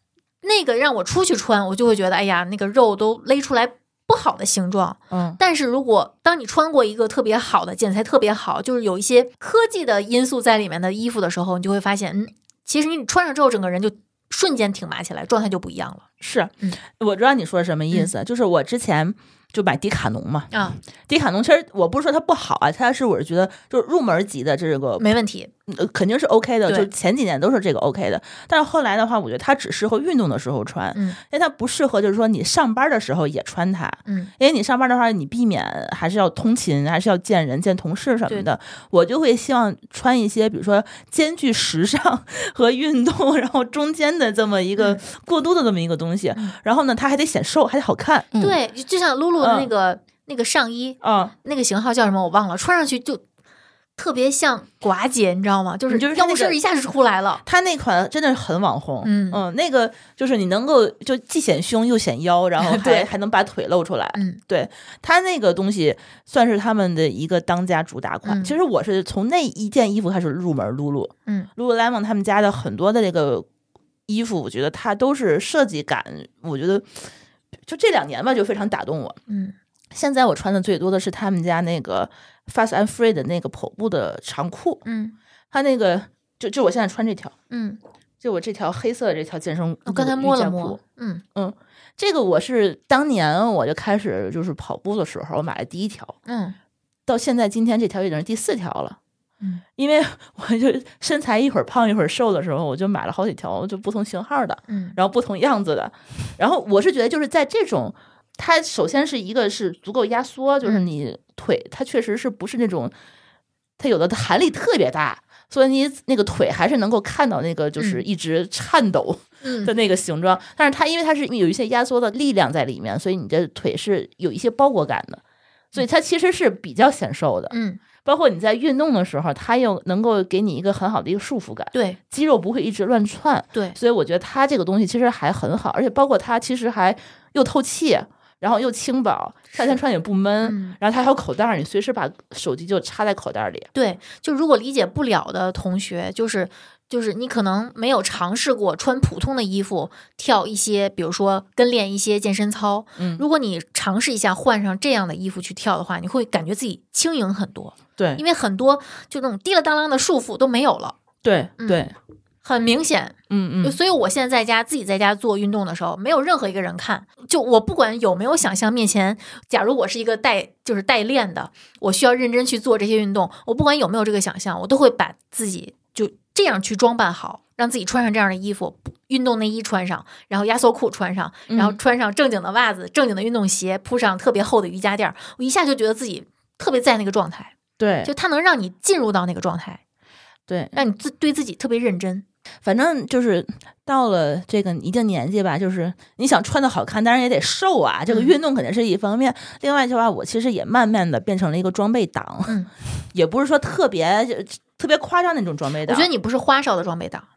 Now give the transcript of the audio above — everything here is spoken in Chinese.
那个让我出去穿，我就会觉得哎呀，那个肉都勒出来不好的形状。嗯但是如果当你穿过一个特别好的剪裁特别好，就是有一些科技的因素在里面的衣服的时候，你就会发现，嗯，其实你穿上之后，整个人就瞬间挺拔起来，状态就不一样了是嗯，我知道你说什么意思，就是我之前就买迪卡侬嘛，啊，迪卡侬其实我不是说它不好啊，它是我是觉得就是入门级的这个没问题。呃肯定是 OK 的，对就前几年都是这个 OK 的，但是后来的话，我觉得它只适合运动的时候穿，嗯因为它不适合就是说你上班的时候也穿它。嗯因为你上班的话，你避免还是要通勤，还是要见人、见同事什么的。我就会希望穿一些，比如说兼具时尚和运动，然后中间的这么一个嗯过渡的这么一个东西。然后呢，它还得显瘦，还得好看嗯对，就就像露露的嗯那个、那个上衣，啊、那个型号叫什么我忘了，穿上去就特别像寡姐，你知道吗？就是你就是腰看那部个线儿一下就出 来了。它那款真的是很网红，嗯那个就是你能够就既显胸又显腰，然后 还对还能把腿露出来。嗯对它那个东西算是他们的一个当家主打款。嗯其实我是从那一件衣服开始入门露露，嗯，Lululemon 他们家的很多的这个衣服，我觉得它都是设计感，我觉得就这两年吧，就非常打动我。嗯现在我穿的最多的是他们家那个 Fast and Free 的那个跑步的长裤，嗯它那个就就我现在穿这条，嗯，就我这条黑色的这条健身，我哦刚才那个摸了瑜伽裤摸，嗯这个我是当年我就开始就是跑步的时候我买的第一条，嗯到现在今天这条已经是第四条了。嗯，因为 我就身材一会儿胖一会儿瘦的时候，我就买了好几条就不同型号的，嗯然后不同样子的。然后我是觉得就是在这种，它首先是一个是足够压缩，就是嗯你腿它确实是不是那种，它有的弹力特别大。所以你那个腿还是能够看到那个，就是嗯一直颤抖的嗯那个形状，但是它因为它是有一些压缩的力量在里面，所以你的腿是有一些包裹感的，所以它其实是比较显瘦的。嗯，包括你在运动的时候，它又能够给你一个很好的一个束缚感，对肌肉不会一直乱窜。对，所以我觉得它这个东西其实还很好，而且包括它其实还又透气，然后又轻薄，夏天穿也不闷，嗯然后它还有口袋儿，你随时把手机就插在口袋里。对，就如果理解不了的同学，就是就是你可能没有尝试过穿普通的衣服跳一些，比如说跟练一些健身操。嗯如果你尝试一下换上这样的衣服去跳的话，你会感觉自己轻盈很多，对因为很多就那种滴了当啷的束缚都没有了，对嗯对，很明显。嗯嗯，所以我现在在家自己在家做运动的时候，没有任何一个人看。就我不管有没有想象，面前假如我是一个代就是代练的，我需要认真去做这些运动，我不管有没有这个想象，我都会把自己就这样去装扮好，让自己穿上这样的衣服，运动内衣穿上，然后压缩裤穿上，嗯然后穿上正经的袜子、正经的运动鞋，铺上特别厚的瑜伽垫儿，我一下就觉得自己特别在那个状态，对就它能让你进入到那个状态，对，让你自对自己特别认真。反正就是到了这个一定年纪吧，就是你想穿的好看，当然也得瘦啊。这个嗯运动肯定是一方面，另外的话，我其实也慢慢的变成了一个装备党，嗯也不是说特别就特别夸张那种装备我党。觉得你不是花哨的装备党。